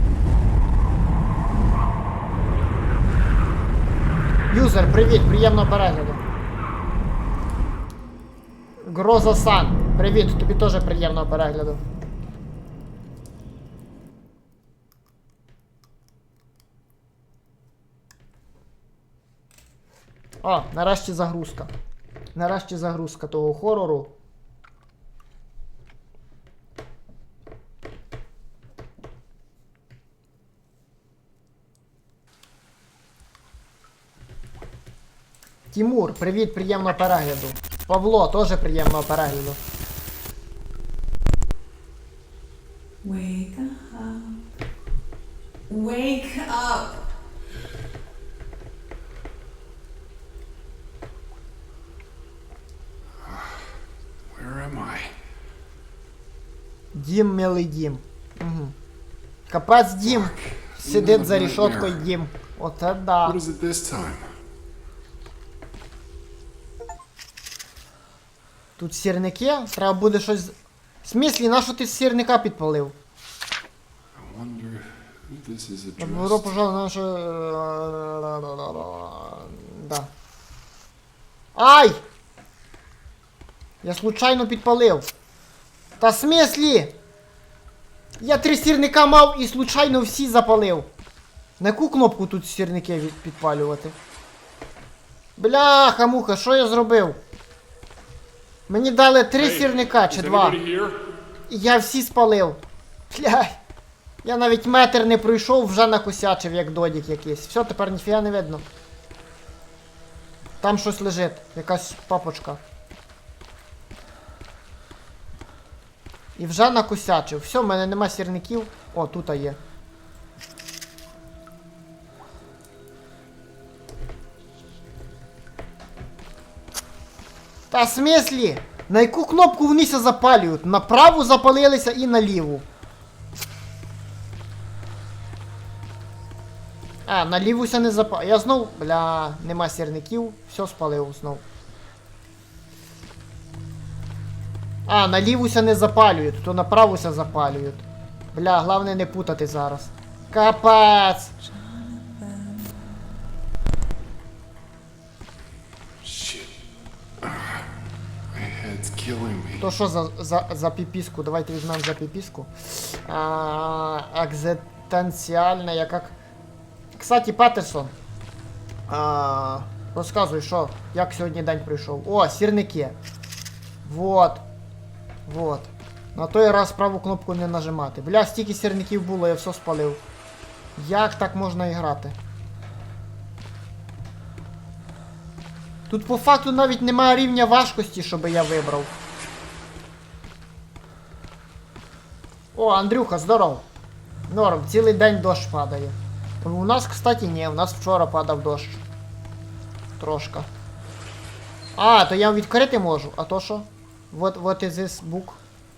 Юзер, привіт, приємного перегляду. Гроза Сан, привіт, тобі теж приємного перегляду. О, нарешті загрузка. Нарешті загрузка того хорору. Тімур, привіт, приємного перегляду. Павло, теж приємного перегляду. Wake up. Wake up. Where am I? Дім, милий дім. Угу. Капець дім. Сидить за рішоткою дім. Оце да. What is it this time? Тут сірники, треба буде щось. В смислі, на що ти з сірника підпалив? Добро пожалуйста, наше. Да. Ай! Я случайно підпалив. Та в смислі? Я три сірника мав і случайно всі запалив. На яку кнопку тут сірники підпалювати? Бляха, муха, що я зробив? Мені дали три сірника чи два. І я всі спалив. Блядь. Я навіть метр не пройшов, вже накосячив, як додік якийсь. Все, тепер ніфіга не видно. Там щось лежить, якась папочка. І вже накосячив. Все, в мене нема сірників. О, тут є. Та в смислі? На яку кнопку вниз запалюють? На праву запалилися і на ліву. А, на лівуся не запал. Я знов, бля, нема сірників, все спалив знов. А, на лівуся не запалюють, то на правуся запалюють. Бля, головне не путати зараз. Капець! То що за, за, за піпіску? Давайте візьмемо за піпіску. А, екзистенціальна, як... як- Кстати, Патерсон. А, розказуй, що? Як сьогодні день прийшов? О, сірники. Вот. Вот. На той раз праву кнопку не нажимати. Бля, стільки сірників було, я все спалив. Як так можна і грати? Тут по факту навіть немає рівня важкості, щоб я вибрав. О, Андрюха, здоров. Норм, цілий день дощ падає. У нас, кстати, ні, у нас вчора падав дощ. Трошка. А, то я відкрити можу. А то що? Вот, what is this book?